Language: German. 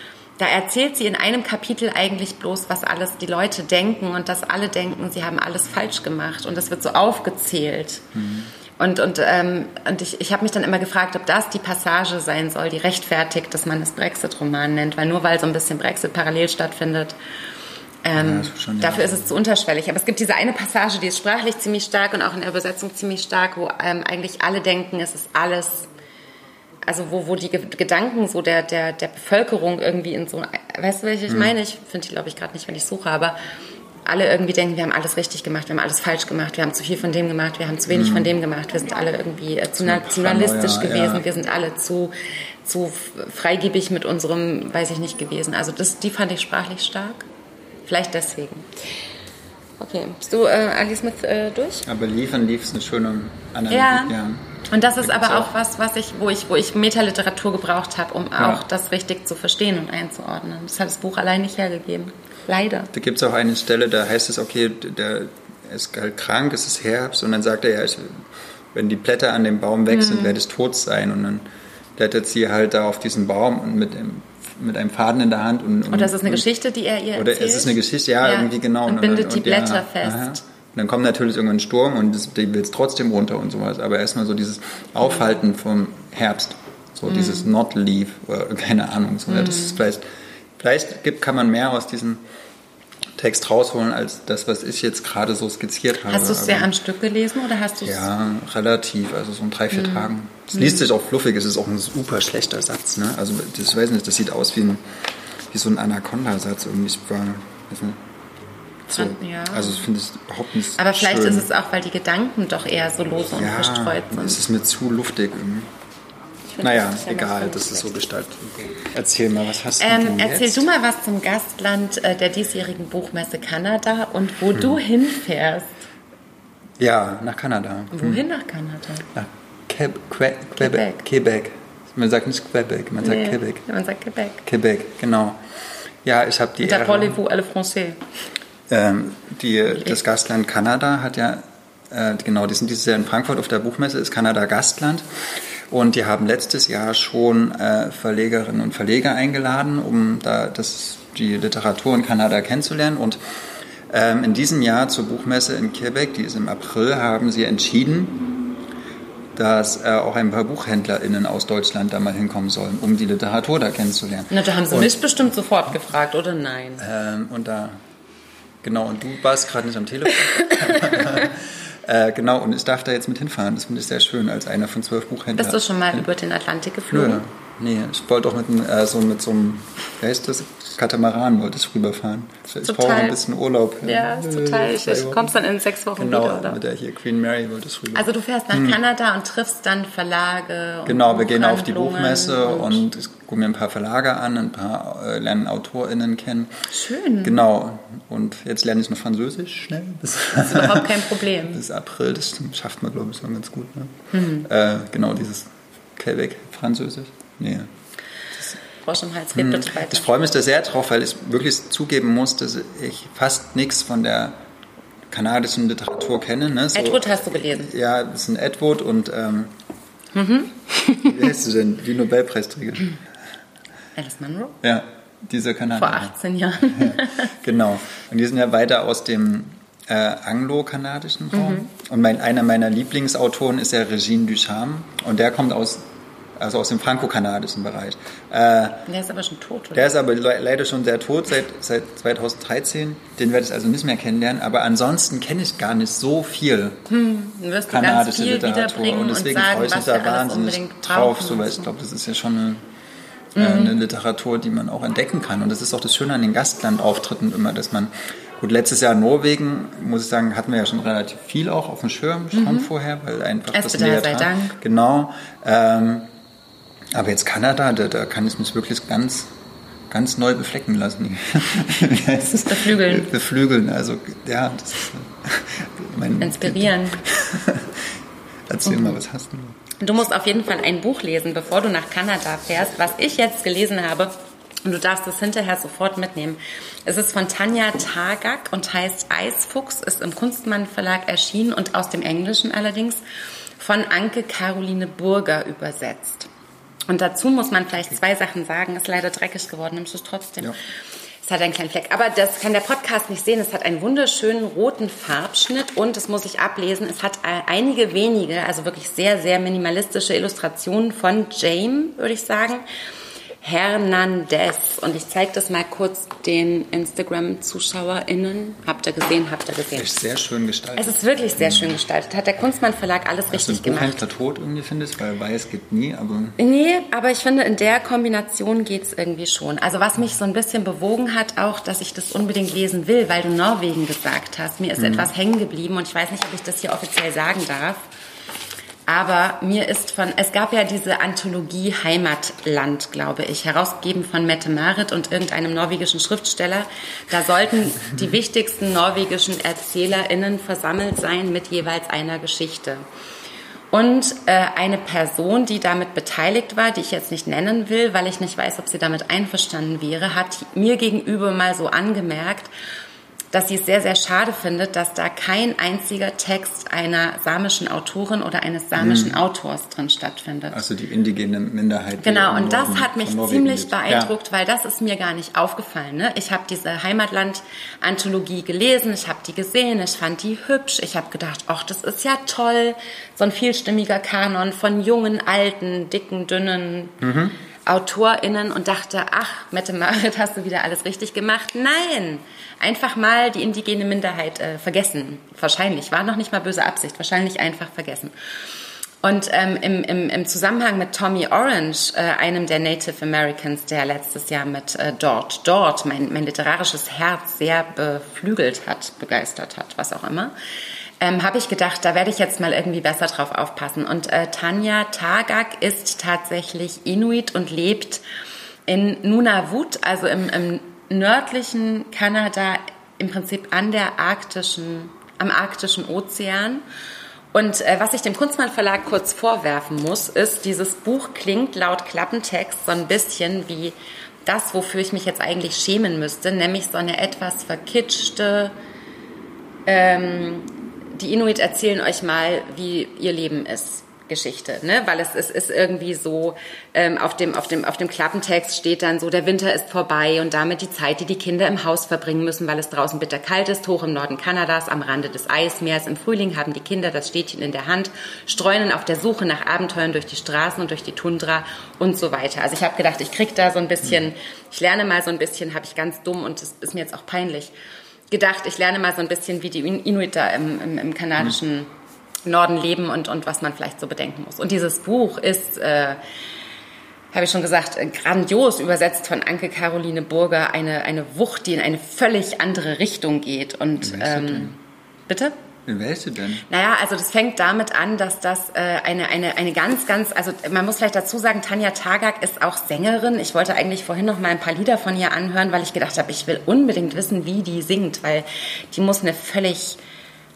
Da erzählt sie in einem Kapitel eigentlich bloß, was alles die Leute denken und dass alle denken, sie haben alles falsch gemacht. Und das wird so aufgezählt. Mhm. Und, und, ähm, und ich, ich habe mich dann immer gefragt, ob das die Passage sein soll, die rechtfertigt, dass man es Brexit-Roman nennt, weil nur weil so ein bisschen Brexit parallel stattfindet, ähm, ja, schon, ja. dafür ist es zu unterschwellig. Aber es gibt diese eine Passage, die ist sprachlich ziemlich stark und auch in der Übersetzung ziemlich stark, wo ähm, eigentlich alle denken, es ist alles, also wo, wo die Gedanken so der, der, der Bevölkerung irgendwie in so, weißt du, welche ich hm. meine? Ich finde die, glaube ich, gerade nicht, wenn ich suche, aber alle irgendwie denken, wir haben alles richtig gemacht, wir haben alles falsch gemacht, wir haben zu viel von dem gemacht, wir haben zu wenig mhm. von dem gemacht, wir sind alle irgendwie äh, zu nationalistisch gewesen, ja. wir sind alle zu, zu freigebig mit unserem, weiß ich nicht, gewesen. Also das, die fand ich sprachlich stark. Vielleicht deswegen. Okay, bist du äh, Ali Smith äh, durch? Aber liefern lief es eine schöne Analogie. Ja. ja. Und das ist aber auch was, was ich, wo ich, wo ich Metaliteratur gebraucht habe, um ja. auch das richtig zu verstehen und einzuordnen. Das hat das Buch allein nicht hergegeben. Leider. Da gibt es auch eine Stelle, da heißt es, okay, der ist halt krank, es ist Herbst und dann sagt er, ja, ich, wenn die Blätter an dem Baum weg sind, mhm. werde ich tot sein. Und dann blättert sie halt da auf diesen Baum und mit dem mit einem Faden in der Hand. Und, und, und das ist eine und, Geschichte, die er ihr Oder erzählt? es ist eine Geschichte, ja, ja. irgendwie genau. Und bindet die Blätter ja, fest. Aha. Und dann kommt natürlich irgendwann ein Sturm und das, die will es trotzdem runter und sowas. Aber erstmal so dieses Aufhalten vom Herbst. So mhm. dieses Not Leave, keine Ahnung. So, mhm. Das ist vielleicht Vielleicht gibt, kann man mehr aus diesem Text rausholen als das, was ich jetzt gerade so skizziert habe. Hast du es sehr am Stück gelesen oder hast du es? Ja, relativ, also so in drei, vier mhm. Tagen. Es liest sich auch fluffig, es ist auch ein super schlechter Satz. Ne? Also das weiß nicht, das sieht aus wie, ein, wie so ein Anaconda-Satz. Irgendwie ich war, weiß nicht, so. Ja. Also finde ich überhaupt nicht Aber vielleicht schön. ist es auch, weil die Gedanken doch eher so lose und ja, verstreut sind. es ist mir zu luftig irgendwie. Naja, das egal, das ist so gestaltet. Erzähl mal, was hast du ähm, denn Erzähl jetzt? du mal was zum Gastland äh, der diesjährigen Buchmesse Kanada und wo hm. du hinfährst. Ja, nach Kanada. Wohin hm. nach Kanada? Nach Que Que Quebec. Quebec. Man sagt nicht Quebec, man sagt nee, Quebec. Man sagt Quebec. Quebec, genau. Ja, ich habe die. Da parlez-vous alle français. Ähm, die, das Gastland Kanada hat ja, äh, genau, die sind dieses Jahr in Frankfurt auf der Buchmesse, ist Kanada Gastland. Und die haben letztes Jahr schon äh, Verlegerinnen und Verleger eingeladen, um da das, die Literatur in Kanada kennenzulernen. Und ähm, in diesem Jahr zur Buchmesse in Quebec, die ist im April, haben sie entschieden, dass äh, auch ein paar BuchhändlerInnen aus Deutschland da mal hinkommen sollen, um die Literatur da kennenzulernen. Na, da haben sie und, mich bestimmt sofort gefragt, oder nein? Ähm, und da, genau, und du warst gerade nicht am Telefon. Äh, genau, und ich darf da jetzt mit hinfahren. Das finde ich sehr schön, als einer von zwölf Buchhändlern. Bist du schon mal über den Atlantik geflogen? Nö, Nee, ich wollte auch mit, äh, so, mit so einem, wie heißt das? Katamaran wollte ich rüberfahren. Ich brauche ein bisschen Urlaub. Ja, ist total. Ich, ich kommst dann in sechs Wochen genau, wieder, oder? mit der hier Queen Mary wollte ich rüber. Also du fährst nach hm. Kanada und triffst dann Verlage und Genau, wir gehen auf die Buchmesse und, und ich gucke mir ein paar Verlage an, ein paar äh, lernen AutorInnen kennen. Schön. Genau. Und jetzt lerne ich noch Französisch schnell. Bis, das ist überhaupt kein Problem. bis April, das schafft man, glaube ich, schon ganz gut. Ne? Mhm. Äh, genau, dieses Quebec Französisch. Nee. Frosch im Hals, red bitte weiter. Ich freue mich da sehr drauf, weil ich wirklich zugeben muss, dass ich fast nichts von der kanadischen Literatur kenne. Ne? So, Edward hast du gelesen? Ja, das ist ein Edward und ähm, mhm. wie heißt sie denn? Die Nobelpreisträgerin. Alice Munro? Ja, diese Kanadierin. Vor 18 Jahren. ja, genau. Und die sind ja weiter aus dem äh, anglo-kanadischen Raum. Mhm. Und mein, einer meiner Lieblingsautoren ist ja Regine Ducharme. Und der kommt aus also aus dem franco-kanadischen Bereich. Äh, der ist aber schon tot, oder? Der ist aber le leider schon sehr tot seit, seit 2013. Den werde ich also nicht mehr kennenlernen. Aber ansonsten kenne ich gar nicht so viel hm, wirst du kanadische viel Literatur. Und deswegen und sagen, freue ich mich da wahnsinnig drauf. So, weil ich glaube, das ist ja schon eine, äh, mhm. eine Literatur, die man auch entdecken kann. Und das ist auch das Schöne an den Gastlandauftritten immer, dass man Gut, letztes Jahr Norwegen, muss ich sagen, hatten wir ja schon relativ viel auch auf dem Schirm schon mhm. vorher, weil einfach Erst das näher sei Dank. Genau. Ähm, aber jetzt Kanada, da, da kann ich mich wirklich ganz, ganz neu beflecken lassen. Beflügeln. Beflügeln, also ja. Das ist, mein, Inspirieren. Erzähl mal, was hast du? Du musst auf jeden Fall ein Buch lesen, bevor du nach Kanada fährst. Was ich jetzt gelesen habe, und du darfst es hinterher sofort mitnehmen. Es ist von Tanja Tagak und heißt Eisfuchs, ist im Kunstmann Verlag erschienen und aus dem Englischen allerdings von Anke Caroline Burger übersetzt. Und dazu muss man vielleicht zwei Sachen sagen. Ist leider dreckig geworden, nimmst du es trotzdem. Ja. Es hat einen kleinen Fleck. Aber das kann der Podcast nicht sehen. Es hat einen wunderschönen roten Farbschnitt und, das muss ich ablesen, es hat einige wenige, also wirklich sehr, sehr minimalistische Illustrationen von James, würde ich sagen. Hernandez. Und ich zeige das mal kurz den Instagram-ZuschauerInnen. Habt ihr gesehen, habt ihr gesehen. Ist sehr schön gestaltet. Es ist wirklich sehr schön gestaltet. Hat der Kunstmann Verlag alles Hast richtig gemacht. Dass du tot irgendwie findest, weil weiß geht nie, aber... Nee, aber ich finde, in der Kombination geht es irgendwie schon. Also was mich so ein bisschen bewogen hat, auch, dass ich das unbedingt lesen will, weil du Norwegen gesagt hast. Mir ist mhm. etwas hängen geblieben und ich weiß nicht, ob ich das hier offiziell sagen darf. Aber mir ist von, es gab ja diese Anthologie Heimatland, glaube ich, herausgegeben von Mette Marit und irgendeinem norwegischen Schriftsteller. Da sollten die wichtigsten norwegischen ErzählerInnen versammelt sein mit jeweils einer Geschichte. Und äh, eine Person, die damit beteiligt war, die ich jetzt nicht nennen will, weil ich nicht weiß, ob sie damit einverstanden wäre, hat mir gegenüber mal so angemerkt, dass sie es sehr, sehr schade findet, dass da kein einziger Text einer samischen Autorin oder eines samischen mhm. Autors drin stattfindet. Also die indigene Minderheit. Genau, und das hat mich ziemlich beeindruckt, ja. weil das ist mir gar nicht aufgefallen. Ne? Ich habe diese Heimatland-Anthologie gelesen, ich habe die gesehen, ich fand die hübsch, ich habe gedacht, ach, das ist ja toll, so ein vielstimmiger Kanon von jungen, alten, dicken, dünnen. Mhm. AutorInnen und dachte, ach, Mette Marit, hast du wieder alles richtig gemacht? Nein! Einfach mal die indigene Minderheit äh, vergessen. Wahrscheinlich. War noch nicht mal böse Absicht. Wahrscheinlich einfach vergessen. Und ähm, im, im, im Zusammenhang mit Tommy Orange, äh, einem der Native Americans, der letztes Jahr mit äh, Dort, Dort mein, mein literarisches Herz sehr beflügelt hat, begeistert hat, was auch immer, ähm, habe ich gedacht, da werde ich jetzt mal irgendwie besser drauf aufpassen. Und äh, Tanja Tagak ist tatsächlich Inuit und lebt in Nunavut, also im, im nördlichen Kanada, im Prinzip an der arktischen, am arktischen Ozean. Und äh, was ich dem Kunstmann Verlag kurz vorwerfen muss, ist, dieses Buch klingt laut Klappentext so ein bisschen wie das, wofür ich mich jetzt eigentlich schämen müsste, nämlich so eine etwas verkitschte, ähm, die Inuit erzählen euch mal, wie ihr Leben ist. Geschichte, ne? weil es, es ist irgendwie so, ähm, auf, dem, auf, dem, auf dem Klappentext steht dann so, der Winter ist vorbei und damit die Zeit, die die Kinder im Haus verbringen müssen, weil es draußen bitterkalt ist, hoch im Norden Kanadas, am Rande des Eismeers. Im Frühling haben die Kinder das Städtchen in der Hand, streunen auf der Suche nach Abenteuern durch die Straßen und durch die Tundra und so weiter. Also ich habe gedacht, ich krieg da so ein bisschen, ich lerne mal so ein bisschen, habe ich ganz dumm und das ist mir jetzt auch peinlich gedacht, ich lerne mal so ein bisschen, wie die Inuit da im, im, im kanadischen Norden leben und, und was man vielleicht so bedenken muss. Und dieses Buch ist, äh, habe ich schon gesagt, äh, grandios übersetzt von Anke Caroline Burger, eine, eine Wucht, die in eine völlig andere Richtung geht. Und ähm, bitte? Welche denn? Naja, also das fängt damit an, dass das äh, eine, eine, eine ganz, ganz, also man muss vielleicht dazu sagen, Tanja Tagak ist auch Sängerin. Ich wollte eigentlich vorhin noch mal ein paar Lieder von ihr anhören, weil ich gedacht habe, ich will unbedingt wissen, wie die singt, weil die muss eine völlig